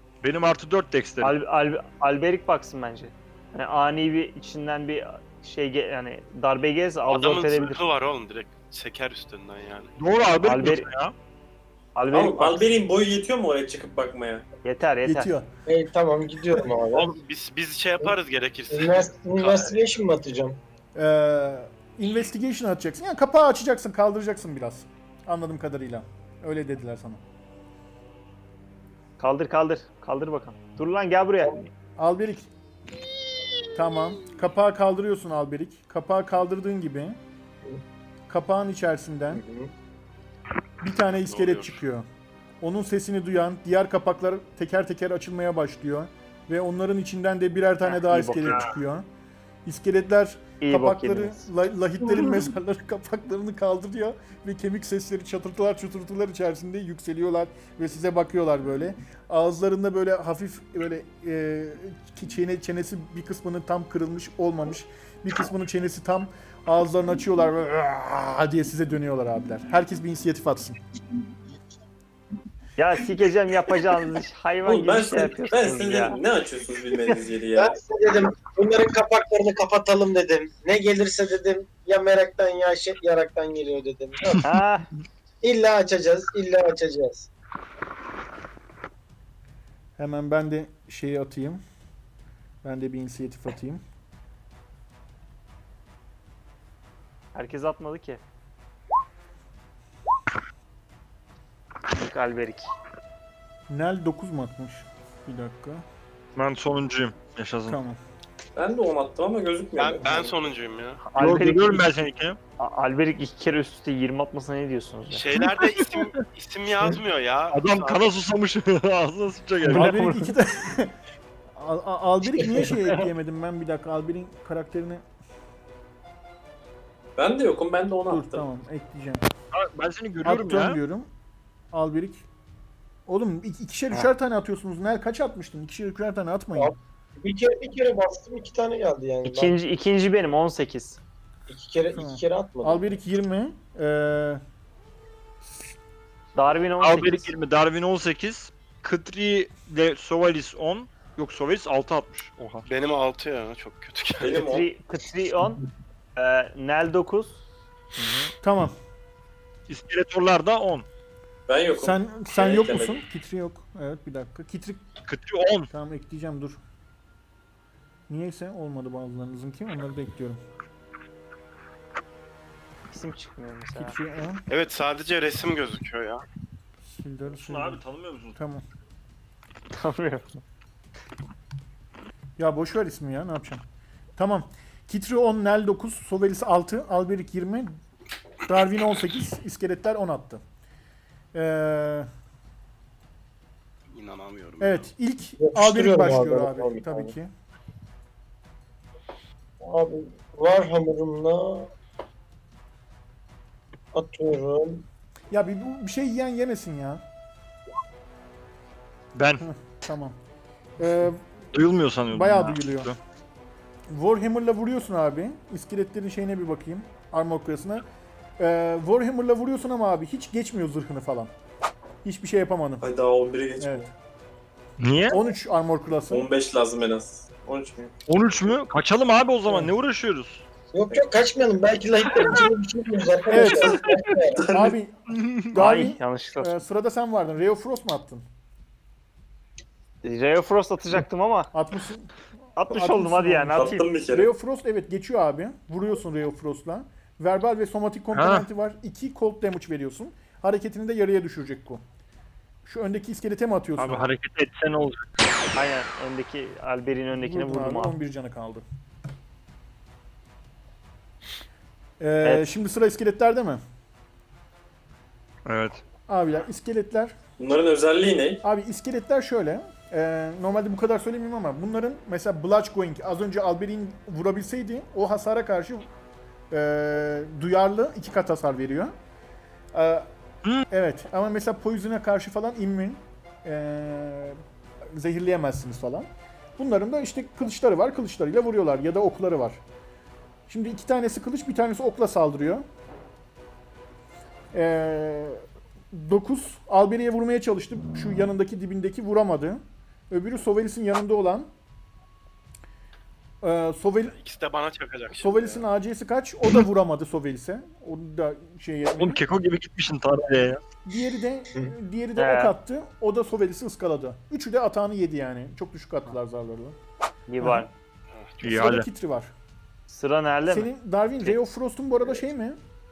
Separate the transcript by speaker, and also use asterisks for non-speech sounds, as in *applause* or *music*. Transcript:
Speaker 1: Benim artı dört dexterim.
Speaker 2: Al, Al- Alberik baksın bence. Yani ani bir içinden bir şey ge- yani darbe gelse
Speaker 3: Adamın
Speaker 2: absorbe edebilir.
Speaker 3: zırhı var oğlum direkt. Seker üstünden yani.
Speaker 1: Doğru abi.
Speaker 2: Albert-
Speaker 1: ya.
Speaker 2: Alberik
Speaker 4: Al,
Speaker 2: baksın.
Speaker 4: Albert'in boyu yetiyor mu oraya çıkıp bakmaya?
Speaker 2: Yeter yeter.
Speaker 5: Yetiyor.
Speaker 6: Evet tamam gidiyorum abi.
Speaker 3: Oğlum biz, biz şey yaparız gerekirse.
Speaker 6: Invest- Investigation mı atacağım?
Speaker 5: Ee, investigation atacaksın. Yani kapağı açacaksın, kaldıracaksın biraz. Anladığım kadarıyla. Öyle dediler sana.
Speaker 2: Kaldır kaldır. Kaldır bakalım. Dur lan gel buraya.
Speaker 5: Alberik. Tamam. Kapağı kaldırıyorsun Alberik. Kapağı kaldırdığın gibi kapağın içerisinden bir tane
Speaker 3: oluyor?
Speaker 5: iskelet çıkıyor. Onun sesini duyan diğer kapaklar teker teker açılmaya başlıyor ve onların içinden de birer tane
Speaker 2: Heh,
Speaker 5: daha
Speaker 2: Ah, iyi bak
Speaker 5: iskelet çıkıyor. İskeletler
Speaker 2: İyi bak
Speaker 5: kapakları,
Speaker 2: yediniz.
Speaker 5: la- lahitlerin mezarları kapaklarını kaldırıyor ve kemik sesleri çatırtılar çuturtular içerisinde yükseliyorlar ve size bakıyorlar böyle. Ağızlarında böyle hafif böyle e, çene, çenesi bir kısmının tam kırılmış olmamış. Bir kısmının çenesi tam ağızlarını açıyorlar böyle "Aaa!" diye size dönüyorlar abiler. Herkes bir inisiyatif atsın.
Speaker 2: Ya sikeceğim yapacağınız iş. Hayvan
Speaker 4: Oğlum ben
Speaker 2: gibi şey
Speaker 4: size, ben
Speaker 2: yapıyorsunuz
Speaker 4: size
Speaker 2: ya.
Speaker 4: *laughs* dedim, ne açıyorsunuz bilmediğiniz yeri
Speaker 6: Ben
Speaker 4: ya?
Speaker 6: size dedim bunların kapaklarını kapatalım dedim. Ne gelirse dedim ya meraktan ya şey yaraktan geliyor dedim.
Speaker 2: *laughs*
Speaker 6: Yok,
Speaker 2: Ha,
Speaker 6: İlla açacağız, illa açacağız.
Speaker 5: Hemen ben de şeyi atayım. Ben de bir inisiyatif atayım.
Speaker 2: herkes atmadı ki. Bak Alberik.
Speaker 5: Nel 9 mu atmış? Bir dakika.
Speaker 1: Ben sonuncuyum. Yaşasın.
Speaker 5: Tamam.
Speaker 4: Ben de 10 attım ama gözükmüyor.
Speaker 3: Ben,
Speaker 4: benim.
Speaker 3: ben sonuncuyum ya.
Speaker 2: Alberik,
Speaker 1: Görüyorum ben seni ki.
Speaker 2: A- Alberik iki kere üst üste 20 atmasına ne diyorsunuz ya?
Speaker 3: Şeylerde isim isim yazmıyor ya.
Speaker 1: Adam kana susamış. *laughs* Ağzına sıçacak herif.
Speaker 5: Alberik iki de... *laughs* Al- Al- Alberik niye şey ekleyemedim ben bir dakika Alberik'in karakterini
Speaker 4: Ben de yokum. Ben de 10
Speaker 5: dur
Speaker 4: attım.
Speaker 5: tamam ekleyeceğim.
Speaker 1: Ha, Ben seni görüyorum
Speaker 5: Attım
Speaker 1: ya.
Speaker 5: diyorum. Alberik. Oğlum ik- ikişer üçer tane atıyorsunuz. Nel kaç atmıştın? İkişer üçer tane atmayın.
Speaker 6: Abi. Bir kere bir kere bastım iki tane geldi yani. Ben
Speaker 2: İkinci, ikinci benim 18.
Speaker 6: iki kere
Speaker 5: Tamam.
Speaker 6: iki kere atmadım.
Speaker 5: Alberik 20. Ee,
Speaker 2: Darwin 18.
Speaker 1: Alberik 20, Darwin 18, Kıtri ile Sovalis 10. Yok Sovalis 6 atmış. Oha.
Speaker 3: Benim 6 ya çok kötü *laughs* geldi.
Speaker 4: Benim 10.
Speaker 2: Kıtri, Kıtri 10. Ee, Nel 9.
Speaker 5: tamam.
Speaker 1: İskeletorlar da 10.
Speaker 4: Ben yokum.
Speaker 5: Sen sen
Speaker 4: Şey
Speaker 5: yok
Speaker 4: eklemedim.
Speaker 5: musun? Kitri yok. Evet bir dakika. Kitri
Speaker 1: Kıtri 10.
Speaker 5: tamam ekleyeceğim dur. Niyeyse olmadı bazılarınızınki. Onları bekliyorum.
Speaker 2: İsim çıkmıyor mesela.
Speaker 5: Kitri A.
Speaker 3: Evet sadece resim gözüküyor ya.
Speaker 5: Sildar. Sildar.
Speaker 1: Abi tanımıyor musun?
Speaker 5: Tamam.
Speaker 2: Tanımıyorum.
Speaker 5: Ya boş ver ismi ya ne yapacağım. Tamam. Kitri 10, Nel 9, Sovelis 6, Alberik 20, Darwin 18, iskeletler 10 attı. Ee,
Speaker 3: İnanamıyorum.
Speaker 5: evet ilk Alberik
Speaker 6: Yapıştırıyorum
Speaker 5: başlıyor abi,
Speaker 6: abi, abi,
Speaker 5: tabii
Speaker 6: abi.
Speaker 5: ki.
Speaker 6: Abi var hamurumla atıyorum.
Speaker 5: Ya bir, bu- bir şey yiyen yemesin ya.
Speaker 1: Ben.
Speaker 5: Tamam. Ee,
Speaker 1: Duyulmuyor sanıyordum.
Speaker 5: Bayağı
Speaker 1: ya.
Speaker 5: duyuluyor. Warhammer'la vuruyorsun abi. İskeletlerin şeyine bir bakayım. Armor class'ına. Ee, Warhammer'la vuruyorsun ama abi hiç geçmiyor zırhını falan. Hiçbir şey yapamadım.
Speaker 4: Hayda 11'e geçmiyor.
Speaker 5: Evet.
Speaker 1: Niye?
Speaker 5: 13 armor class'ın.
Speaker 4: 15 lazım en az. 13 mü?
Speaker 1: 13 mü? Kaçalım abi o zaman. Ne uğraşıyoruz?
Speaker 6: Yok yok kaçmayalım. Belki lahitler için bir şey buluruz arkadaşlar.
Speaker 5: Evet. abi
Speaker 2: Ay
Speaker 5: Darwin
Speaker 2: yanlışlıkla.
Speaker 5: e, sırada sen vardın. Reo Frost mu attın?
Speaker 2: Ray of Frost atacaktım ama
Speaker 5: Atmışsın.
Speaker 2: 60
Speaker 5: Atmışsın
Speaker 2: oldum hadi yani
Speaker 5: abi.
Speaker 2: atayım.
Speaker 4: Attım bir kere.
Speaker 5: Reo Frost evet geçiyor abi. Vuruyorsun Reo Frost'la. Verbal ve somatik komponenti var. 2 cold damage veriyorsun. Hareketini de yarıya düşürecek bu. Şu öndeki iskelete mi atıyorsun?
Speaker 1: Abi hareket etse ne olacak?
Speaker 2: Aynen öndeki Alber'in öndekine
Speaker 5: Vurdun
Speaker 2: vurdum
Speaker 5: abi,
Speaker 2: abi.
Speaker 5: 11 canı kaldı. Ee,
Speaker 2: Evet.
Speaker 5: Şimdi sıra iskeletlerde mi?
Speaker 1: Evet.
Speaker 5: Abiler iskeletler.
Speaker 4: Bunların özelliği ne?
Speaker 5: Abi iskeletler şöyle. Ee, normalde bu kadar söylemeyeyim ama bunların mesela Bludgegoing az önce Alberin vurabilseydi o hasara karşı ee, duyarlı iki kat hasar veriyor. Ee,
Speaker 1: Hı.
Speaker 5: evet ama mesela Poison'a karşı falan immün. Ee, zehirleyemezsiniz falan. Bunların da işte kılıçları var. Kılıçlarıyla vuruyorlar ya da okları var. Şimdi iki tanesi kılıç, bir tanesi okla saldırıyor. Ee, 9 Alberi'ye vurmaya çalıştı. Şu yanındaki dibindeki vuramadı. Öbürü Sovelis'in yanında olan. Ee, Sovel,
Speaker 3: İkisi de bana çakacak şimdi.
Speaker 5: Sovelis'in
Speaker 3: ya.
Speaker 5: AC'si kaç? O da vuramadı Sovelis'e. Onu da şey yetmedi.
Speaker 1: Oğlum keko gibi gitmişsin tarihe ya.
Speaker 5: Diğeri de diğeri de
Speaker 2: He.
Speaker 5: ok attı. O da Sovelis'i ıskaladı. Üçü de atağını yedi yani. Çok düşük attılar zarlarını.
Speaker 2: İyi var.
Speaker 1: İyi
Speaker 5: Sırada
Speaker 1: hala.
Speaker 5: Kitri var.
Speaker 2: Sıra nerede mi?
Speaker 5: Senin Darwin Ray of Frost'un bu arada şey mi?